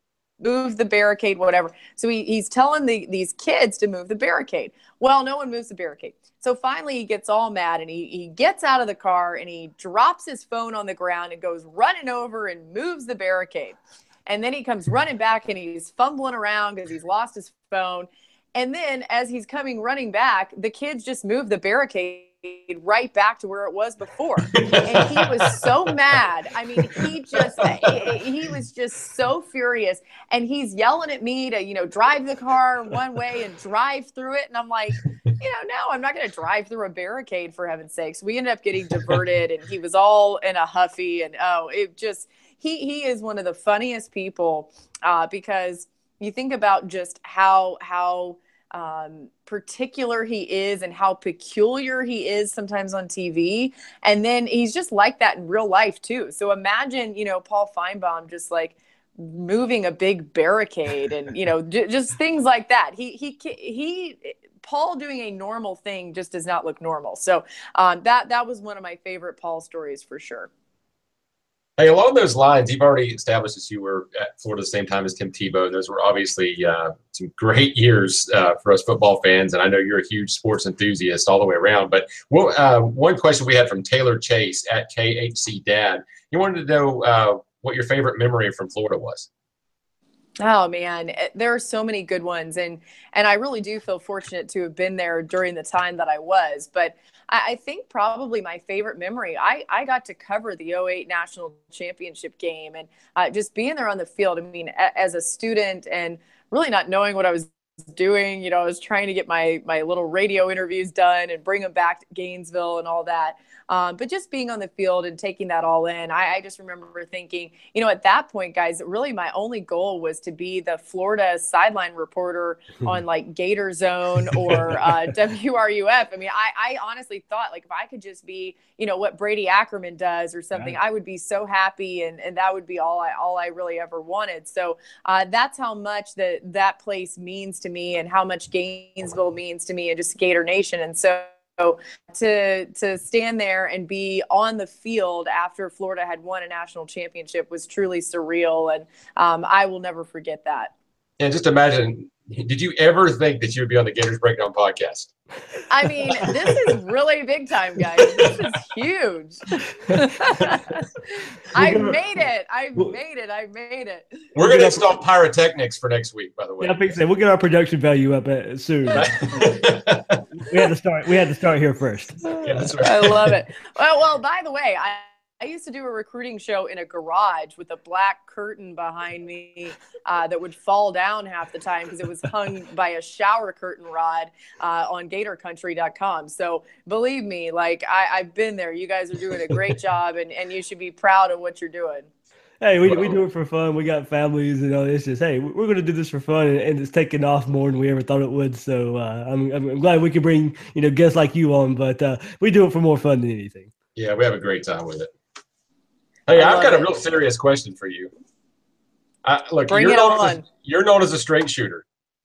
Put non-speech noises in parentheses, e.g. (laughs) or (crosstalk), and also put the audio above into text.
move the barricade, whatever." So he, he's telling the, these kids to move the barricade. Well, no one moves the barricade. So finally, he gets all mad and he, he gets out of the car and he drops his phone on the ground and goes running over and moves the barricade. And then he comes running back and he's fumbling around because he's lost his phone. And then as he's coming running back, the kids just move the barricade right back to where it was before. (laughs) and he was so mad. I mean, he just he was just so furious and he's yelling at me to, you know, drive the car one way and drive through it and I'm like, you know, no, I'm not going to drive through a barricade for heaven's sakes. We ended up getting diverted and he was all in a huffy and oh, it just he he is one of the funniest people uh, because you think about just how how um, particular he is and how peculiar he is sometimes on TV. And then he's just like that in real life too. So imagine, you know, Paul Finebaum just like moving a big barricade and, you know, (laughs) j- just things like that. He, he, he, Paul doing a normal thing just does not look normal. So um, that, that was one of my favorite Paul stories for sure. Hey, along those lines, you've already established that you were at Florida the same time as Tim Tebow. Those were obviously uh, some great years uh, for us football fans, and I know you're a huge sports enthusiast all the way around. But uh, one question we had from Taylor Chase at KHC Dad, he wanted to know uh, what your favorite memory from Florida was. Oh man, eh, there are so many good ones, and and I really do feel fortunate to have been there during the time that I was. But I, I think probably my favorite memory, I, I got to cover the 08 national championship game and uh, just being there on the field. I mean, a, as a student and really not knowing what I was doing, you know, I was trying to get my, my little radio interviews done and bring them back to Gainesville and all that. Um, but just being on the field and taking that all in, I, I, just remember thinking, you know, at that point, guys, really my only goal was to be the Florida sideline reporter (laughs) on like Gator Zone or uh, (laughs) WRUF. I mean, I, I, honestly thought like if I could just be, you know, what Brady Ackerman does or something, right. I would be so happy, and, and that would be all I all I really ever wanted. So uh, that's how much that that place means to me, and how much Gainesville means to me, and just Gator Nation. And so to to stand there and be on the field after Florida had won a national championship was truly surreal, and um, I will never forget that. And just imagine, did you ever think that you would be on the Gators Breakdown podcast? I mean, this is really big time, guys. This is huge. (laughs) I made it. I made it. I made it. We're going to install pyrotechnics for next week, by the way. Yeah, I think so. We'll get our production value up uh, soon. (laughs) we had to start. We had to start here first. Yeah, right. I love it. Well, well. By the way, I I used to do a recruiting show in a garage with a black curtain behind me uh, that would fall down half the time because it was hung by a shower curtain rod uh, on gatorcountry.com. So believe me, like I, have been there. You guys are doing a great (laughs) job and, and you should be proud of what you're doing. Hey, we, we do it for fun. We got families, and you know, it's just hey, we're going to do this for fun, and, and, it's taking off more than we ever thought it would. So uh, I'm, I'm glad we can bring you know guests like you on, but uh, we do it for more fun than anything. Yeah, we have a great time with it. Hey, I've got it. a real serious question for you. I, look, Bring you're it known on. As a, you're known as a straight shooter,